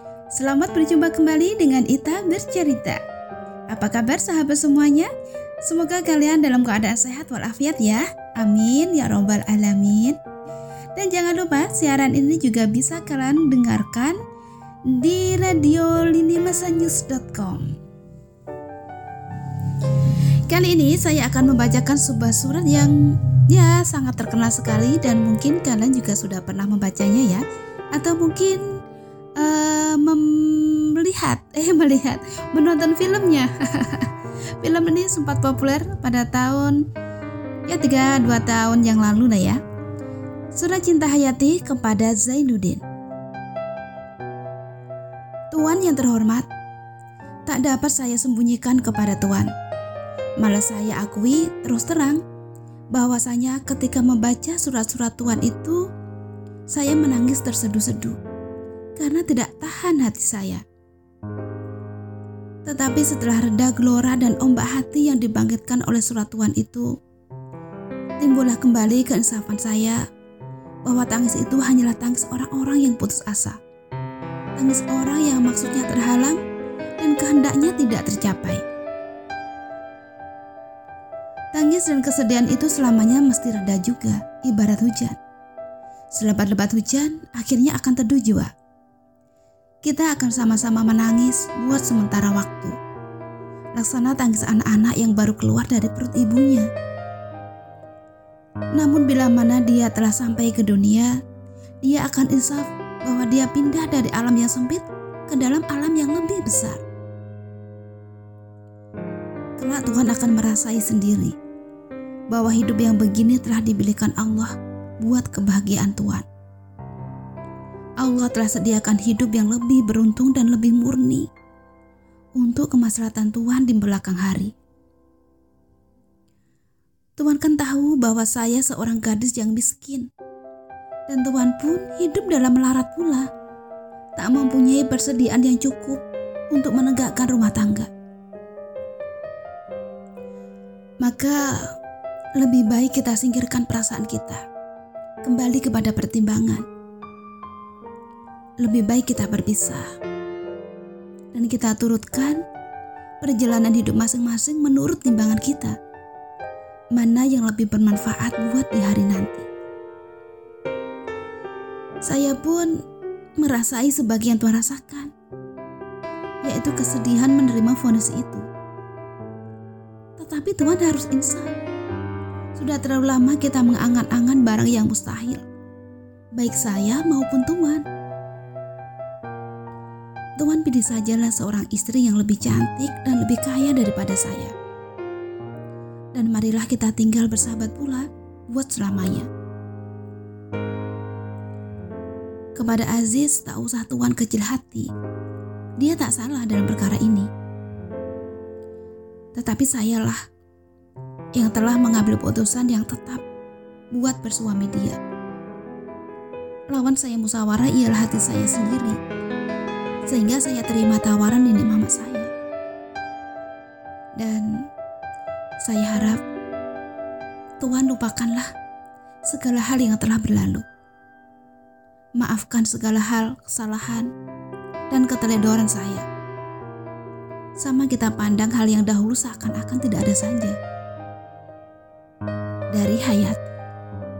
Selamat berjumpa kembali dengan Ita bercerita. Apa kabar sahabat semuanya? Semoga kalian dalam keadaan sehat walafiat ya. Amin ya robbal alamin. Dan jangan lupa siaran ini juga bisa kalian dengarkan di radio linimasanews.com. Kali ini saya akan membacakan sebuah surat yang ya sangat terkenal sekali dan mungkin kalian juga sudah pernah membacanya ya. Atau mungkin uh, melihat eh melihat menonton filmnya. Film ini sempat populer pada tahun ya tiga dua tahun yang lalu lah ya. Surat Cinta Hayati kepada Zainuddin. Tuan yang terhormat, tak dapat saya sembunyikan kepada Tuan. Malah saya akui terus terang bahwasanya ketika membaca surat-surat Tuhan itu, saya menangis terseduh-seduh karena tidak tahan hati saya. Tetapi setelah reda gelora dan ombak hati yang dibangkitkan oleh surat Tuhan itu, timbullah kembali keinsafan saya bahwa tangis itu hanyalah tangis orang-orang yang putus asa. Tangis orang yang maksudnya terhalang dan kehendaknya tidak tercapai. Tangis dan kesedihan itu selamanya mesti reda juga, ibarat hujan. Selebat-lebat hujan, akhirnya akan teduh jiwa. Kita akan sama-sama menangis buat sementara waktu. Laksana tangis anak-anak yang baru keluar dari perut ibunya. Namun bila mana dia telah sampai ke dunia, dia akan insaf bahwa dia pindah dari alam yang sempit ke dalam alam yang lebih besar kelak Tuhan akan merasai sendiri bahwa hidup yang begini telah dibelikan Allah buat kebahagiaan Tuhan. Allah telah sediakan hidup yang lebih beruntung dan lebih murni untuk kemaslahatan Tuhan di belakang hari. Tuhan kan tahu bahwa saya seorang gadis yang miskin. Dan Tuhan pun hidup dalam melarat pula. Tak mempunyai persediaan yang cukup untuk menegakkan rumah tangga. Maka lebih baik kita singkirkan perasaan kita. Kembali kepada pertimbangan. Lebih baik kita berpisah. Dan kita turutkan perjalanan hidup masing-masing menurut timbangan kita. Mana yang lebih bermanfaat buat di hari nanti. Saya pun merasai sebagian Tuhan rasakan, yaitu kesedihan menerima vonis itu. Tetapi Tuhan harus insaf. Sudah terlalu lama kita mengangan-angan barang yang mustahil. Baik saya maupun Tuhan. Tuhan pilih sajalah seorang istri yang lebih cantik dan lebih kaya daripada saya. Dan marilah kita tinggal bersahabat pula buat selamanya. Kepada Aziz tak usah Tuhan kecil hati. Dia tak salah dalam perkara ini tetapi sayalah yang telah mengambil putusan yang tetap buat bersuami dia. Lawan saya musyawarah ialah hati saya sendiri, sehingga saya terima tawaran nenek mama saya. Dan saya harap Tuhan lupakanlah segala hal yang telah berlalu. Maafkan segala hal kesalahan dan keteledoran saya sama kita pandang hal yang dahulu seakan-akan tidak ada saja. Dari Hayat.